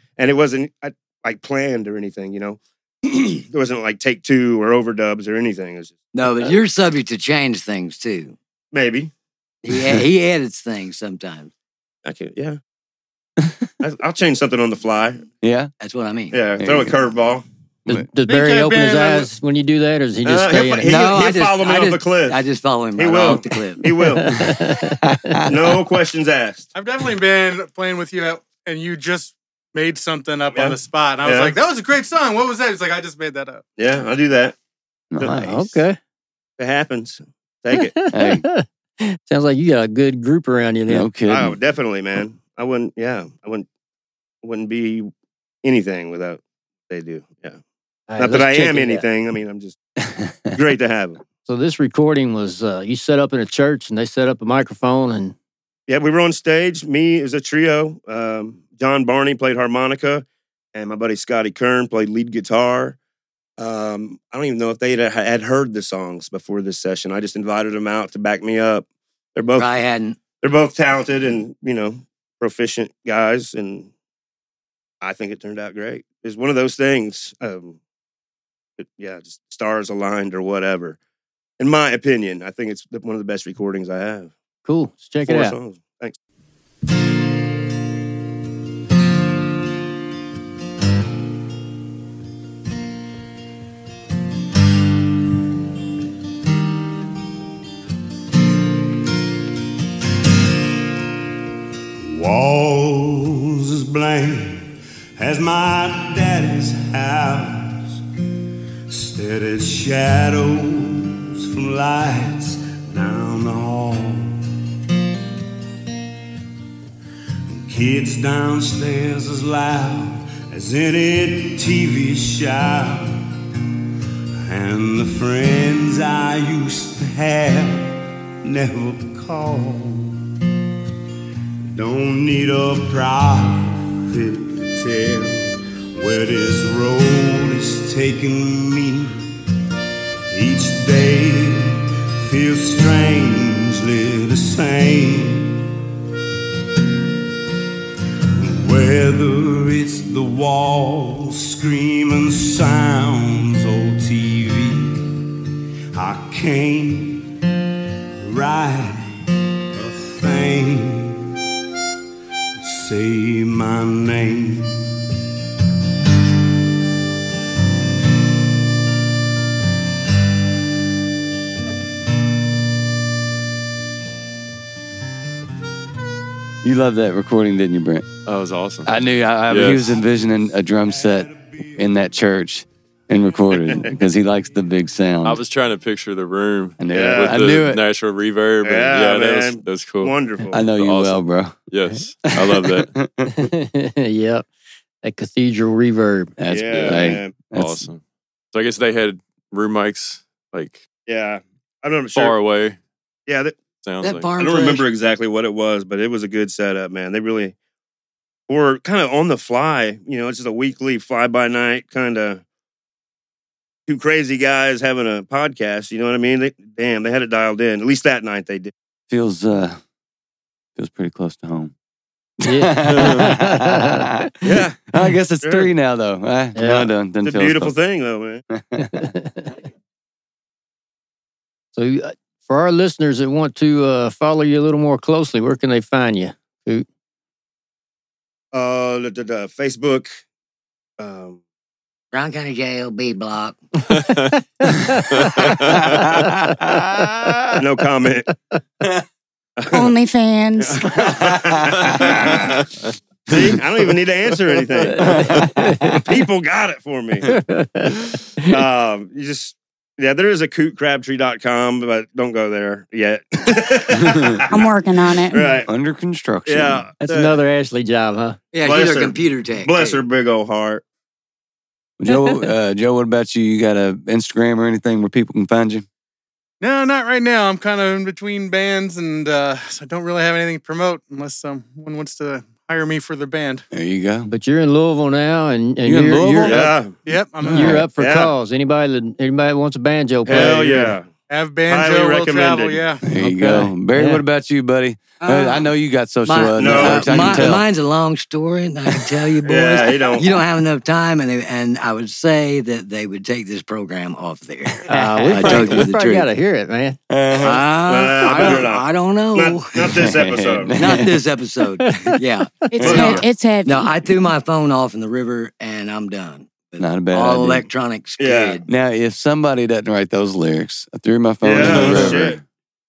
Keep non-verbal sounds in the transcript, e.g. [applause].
And it wasn't I, like planned or anything, you know. [clears throat] it wasn't like take two or overdubs or anything. It was just, No, but you're subject to change things too. maybe [laughs] He he edits things sometimes. I can. Yeah, I, I'll change something on the fly. Yeah. That's what I mean. Yeah, There throw you a go. curveball. Mm. Does, does Think Barry I've open his been- eyes when you do that, or does he just Uh, stay in He- it? no, he'll I just, follow me I off just, the cliff. I just follow him He right will. off the cliff. He [laughs] will. no questions asked. I've definitely been playing with you, at, and you just made something up Yeah. on the spot. And I was Yeah. like, "That was a great song. What was that?" It's like I just made that up. Yeah, I'll do that. Oh, Nice. okay. If it happens, take it. [laughs] Sounds like you got a good group around you now. No kidding. oh, definitely, man. I wouldn't. Yeah, I wouldn't. Wouldn't be anything without they do. Yeah, not that I am anything. I mean, I'm just great to have 'em. So this recording was uh, you set up in a church, and they set up a microphone, and Yeah, we were on stage. Me is a trio. Um, John Barney played harmonica, and my buddy Scotty Kern played lead guitar. Um, I don't even know if they had, had heard the songs before this session. I just invited them out to back me up. They're both I hadn't. they're both talented and you know proficient guys and i think it turned out great it's one of those things um it- yeah just stars aligned or whatever in my opinion i think it's the- one of the best recordings i have cool. Let's check four it out. songs thanks Walls as blank as my daddy's house. shadows from lights down the hall. Kids downstairs as loud as any TV shout. And the friends I used to have never call. Don't need a prophet to tell where this road is taking me. Each day feels strangely the same. Whether it's the walls screaming sounds or TV, I can't write a thing. Say my name. You loved that recording, didn't you, Brent? Oh, it was awesome. I knew I, I, he Yes. was envisioning a drum set in that church [laughs] and recorded because he likes the big sound. I was trying to picture the room. I knew it. With I the knew it. Natural reverb. and- Yeah, yeah, that was, man. that was cool. Wonderful. I know you well, Awesome. bro. Yes, I love that. [laughs] yep. That cathedral reverb. [laughs] That's yeah, good. man. That's- awesome. So I guess they had room mics like yeah. I remember far sure. away. Yeah, that, Sounds That like barn I don't remember exactly what it was, but it was a good setup, man. They really were kind of on the fly. You know, it's just a weekly fly by night kind of two crazy guys having a podcast. You know what I mean? They, damn, they had it dialed in. At least that night they did. Feels uh feels pretty close to home. [laughs] Yeah. Yeah. I guess it's Sure. three now though. Eh, Yeah. Well done. Didn't [laughs] It's a feel beautiful close. thing, though, man. so, uh, for our listeners that want to uh, follow you a little more closely, where can they find you? Uh, da, da, da, Facebook. Um, Brown County Jail B block. [laughs] [laughs] [laughs] no comment. OnlyFans. [laughs] See, I don't even need to answer anything. People got it for me. um, you just yeah, there is a cootcrabtree.com, but don't go there yet. [laughs] [laughs] I'm working on it. right. [laughs] Under construction. Yeah. That's Uh, another Ashley job, huh? Yeah, Bless she's a her. computer tech. Bless too. her big old heart. Joe, uh, Joe, what about you? You got a Instagram or anything where people can find you? No, not right now. I'm kind of in between bands, and uh, so I don't really have anything to promote unless someone wants to hire me for their band. There you go. But you're in Louisville now, and, and You you're in you're, Louisville? up, Yeah. Yep, I'm Yeah. you're up for Yeah. calls. Anybody that anybody that wants a banjo player? Hell yeah. have Highly banjo will travel. recommended. Yeah, There Okay. you go. Barry, Yeah. what about you, buddy? Uh, I know you got social. my- uh, no, networks, I can My- tell. mine's a long story, and I can tell you, boys, Yeah, you don't. you don't have enough time, and they, and I would say that they would take this program off the air. [laughs] Uh, we I told probably, you the truth. got to hear it, man. Uh, Uh-huh. I, better don't, not. I don't know. Not, [laughs] not this episode. [laughs] Not this episode. yeah. It's Well, hea- no. it's heavy. No, I threw my phone off in the river, and I'm done. Not a bad All idea. electronics Yeah. kid. Now, if somebody doesn't write those lyrics, I threw my phone Yeah, oh, in the river. shit.